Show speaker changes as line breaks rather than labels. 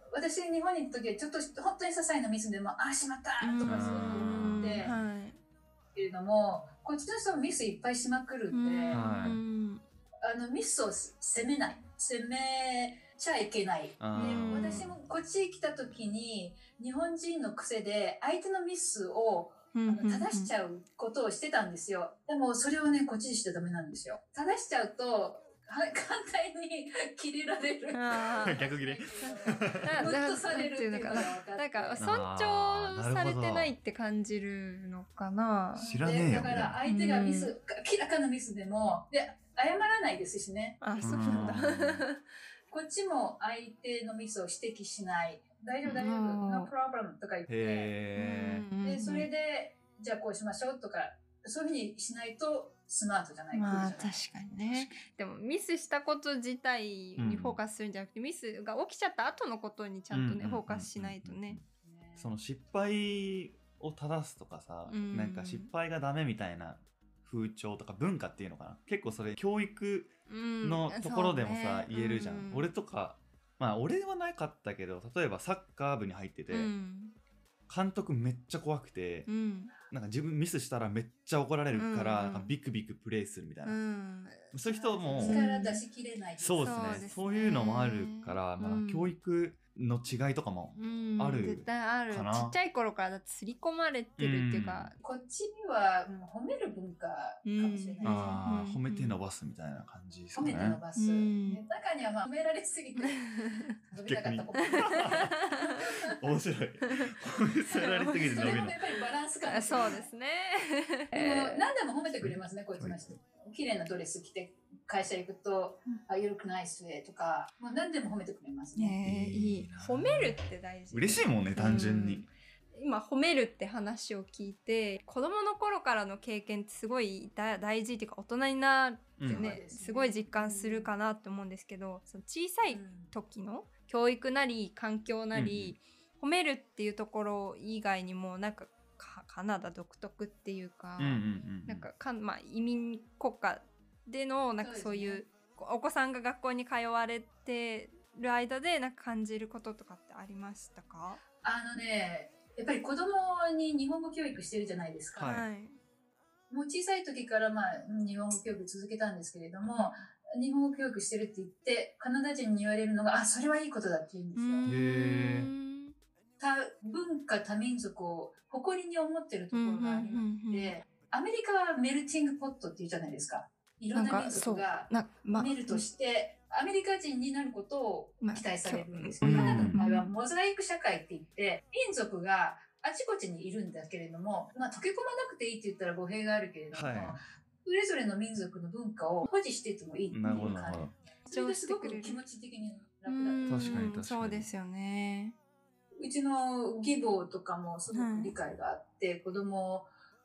私、日本に行った時は、ちょっと本当に些細なミスでも、あ、しまったとかすごく思って、
はい
けれども、こっちの人はミスいっぱいしまくるん。で、
うん。
はい
うん。
あのミスを責めない責めちゃいけない。私もこっち来た時に日本人の癖で相手のミスをあの正しちゃうことをしてたんですよ。でもそれをねこっちでしちゃダメなんですよ。正しちゃうとは反対に 切れられる。
逆切れ。
な
ムッとされるっていうのかって。
なんか尊重されてないって感じるのかな。
知らねえ
だから相手がミス、明らかなミスでも、で、謝らないですしね。
あ、そうなんだ。
こっちも相手のミスを指摘しない。大丈夫、大丈夫、
うん
no problem とか言って。
へ
で、それで、じゃあこうしましょうとか、そういうふうにしないとスマートじゃない。
まあ確かにね。でもミスしたこと自体にフォーカスするんじゃなくて、ミスが起きちゃった後のことにちゃんとね、
うん
フォーカスしないとね。
その失敗を正すとかさ、
うん
なんか失敗がダメみたいな風潮とか文化っていうのかな？結構それ教育
うん。
のところでもさ、
そうね。
言えるじゃん、
うん。
俺とかまあ俺はなかったけど例えばサッカー部に入ってて、
うん。
監督めっちゃ怖くて、
うん。
なんか自分ミスしたらめっちゃ怒られるから、
うん。
なんかビクビクプレイするみたいうな、
ん。
そういう人も
力出しきれない。
そうですね
そうですね。
そういうのもあるから、まあ
うん。
教育の違いとかも、
うん
ある
絶対あるちっちゃい頃からだって刷り込まれてるっていうか、
こっちにはもう褒める文化かもしれないですね。
あー
うん
褒めて伸ばすみたいな感じですね。
めて伸ばす。
うん
で中にはまあ褒められすぎて 伸びなかった子も
面白い。褒めさられすぎて伸びない
それもやっ。ぱりバランス感
あそうですね。
でも何でも褒めてくれますね、こいつの人。綺麗なドレス着て会社行くと、あ、ゆるくないっすねとか、もう何でも褒めてくれますね。
ねえ
いい。
褒めるって大事。
嬉しいもんね、単純に。
今褒めるって話を聞いて子供の頃からの経験ってすごい大大事っていうか大人になって
うん。
ね、
そうですね。
すごい実感するかなって思うんですけどその小さい時の教育なり環境なり、褒めるっていうところ以外にもなんかかカナダ独特っていうか、
うんうんうん。
なんかかん、まあ、移民国家でのなんかそういうお子さんが学校に通われてる間でなんか感じることとかってありましたか？
あのね、やっぱり子供に日本語教育してるじゃないですか。
はい
い
もう小さい時からまあ日本語教育続けたんですけれども、日本語教育してるって言って、カナダ人に言われるのが、あ、それはいいことだって言うんですよ。多文化、多民族を誇りに思ってるところがありまして、アメリカはメルティングポットって言うじゃないですか。いろんな民族が
なま
メルとして、アメリカ人になることを
まあ
期待されるんですけど、
うん。
カナダの場合はモザイク社会って言って、民族があちこちにいるんだけれども、まあ溶け込まなくていいって言ったら語弊があるけれども、
はい。
それぞれの民族の文化を保持していてもいいっていう
なるほど、な
感。それがすごく気持ち的に楽だった。
うん。
確かに確かに。
そうですよね。
うちの義母とかもすごく理解があって、子供